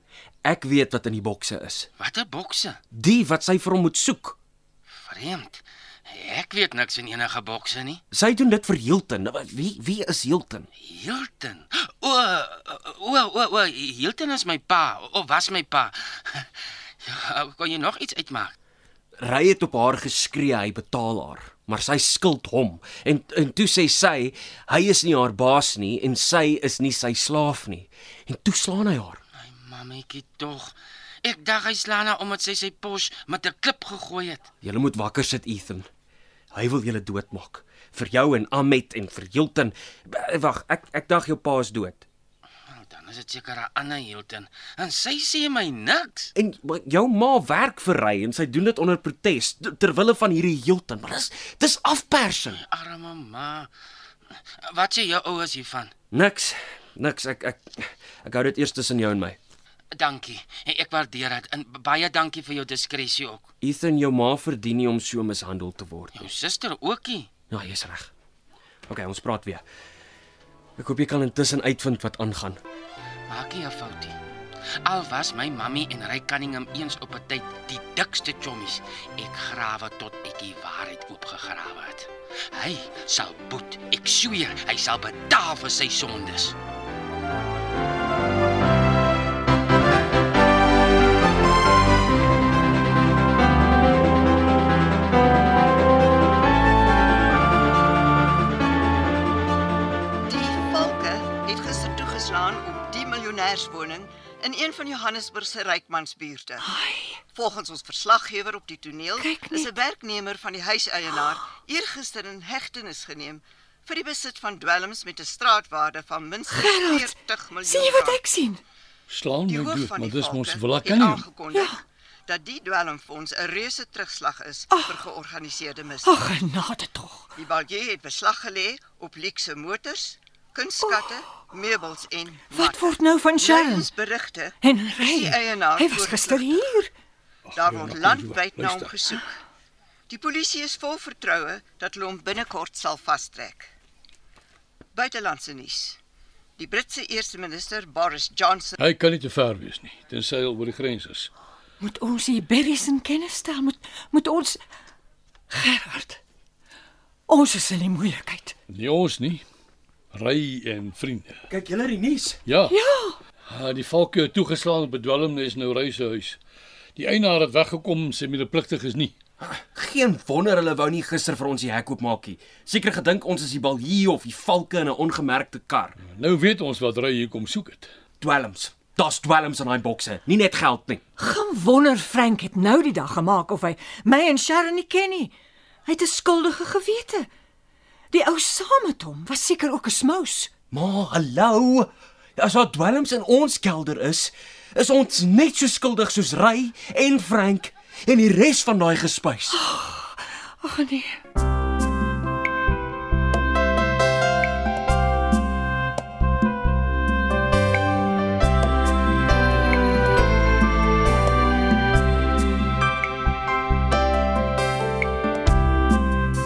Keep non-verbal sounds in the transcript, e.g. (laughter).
Ek weet wat in die bokse is. Watter bokse? Die wat sy vir hom moet soek. Vreemd. Ek weet niks van enige bokse nie. Sy doen dit vir Hilton. Nou, Wie wie is Hilton? Hilton. O, o, o, o, Hilton is my pa of was my pa. (laughs) Ja, kon jy nog iets uitmaak? Ry het op haar geskree, hy betaal haar, maar sy skuld hom. En en toe sê sy, hy is nie haar baas nie en sy is nie sy slaaf nie. En toe slaan hy haar. My mammetjie tog. Ek dink hy slaan haar omdat sy sy pos met 'n klip gegooi het. Julle moet wakker sit, Ethan. Hy wil julle doodmaak. Vir jou en Ahmet en vir Hilton. B- Wag, ek ek dink jou pa is dood. Wel, Nou, dan is dit seker 'n ander Hilton. En sy sê my niks. En maar jou ma werk vir hy en sy doen dit onder protes t- ter wille van hierdie Hilton. Maar dis dis afpersing. Arme ma. Wat sê jou ouers hiervan? Niks. Niks. Ek ek ek hou dit eers tussen jou en my. Dankie. Ek waardeer dit en baie dankie vir jou diskresie ook. Ethan, jou ma verdien nie om so mishandel te word nie. Jou suster ookie. Ja, jy's reg. OK, ons praat weer. Ek hoop jy kan intussen uitvind wat aangaan. Maak nie 'n fout nie. Al was my mammie en Ray Cunningham eens op 'n tyd die dikste chommies, ek grawe tot ek die waarheid oopgegrawe het. Hy sal boet, ek sweer, hy sal betaal vir sy sondes. Die valke het gister toegeslaan op die miljonêerswoning in een van Johannesburg se rykmansbuurte. Volgens ons verslaggewer op die toneel Kyk net. is 'n werknemer van die huiseienaar eergister in hegtenis geneem vir die besit van dwelms met 'n straatwaarde van minstens Gerard, 40 miljoen. Sien jy wat rand. ek sien? Slaan Die my hoof dood, van maar die dis mos valke het Willakanium. aangekondig Ja. dat die dwelmfonds 'n reuse terugslag is vir georganiseerde misdaad. Ag, genade tog. Die balkie het beslag gelê op luukse motors, kunstskatte, oh. meubels en Wat word nou van Sharon? Ons berigte. En Die Ray, eienaar hy was voorgevlug. gister hier. Daar word Jonathan, landwyd na hom luister. gesoek. Die polisie is vol vertroue dat hulle hom binnekort sal vastrek. Buitelandse nuus. Die Britse eerste minister Boris Johnson Hy kan nie te ver wees nie, tensy hy al oor die grens is. Moet ons hier berries in kennis stel? Moet moet ons Gerard. Ons is in die moeilikheid. Nie ons nie. Ry en vriende. Kyk, julle die nuus. Ja. Ja. Ah, die valke het toegeslaan op 'n dwelmnes nou reishuis. Die eienaar het weggekom, sy medepligtig is nie. Geen wonder hulle wou nie gister vir ons die hek oopmaak nie. Seker gedink ons is die balhie of die valke in 'n ongemerkte kar. Nou weet ons wat ry hier kom soek het. Dwelms. Daar's dwelms in daai bokse, nie net geld nie. Gaan wonder Frank het nou die dag gemaak of hy my en Sharon nie ken nie. Hy het 'n skuldige gewete. Die ou saam met hom was seker ook 'n smous. Maar hallo, as daar dwelms in ons kelder is, is ons net so skuldig soos Ray en Frank en die res van daai gespuis. Ag nee.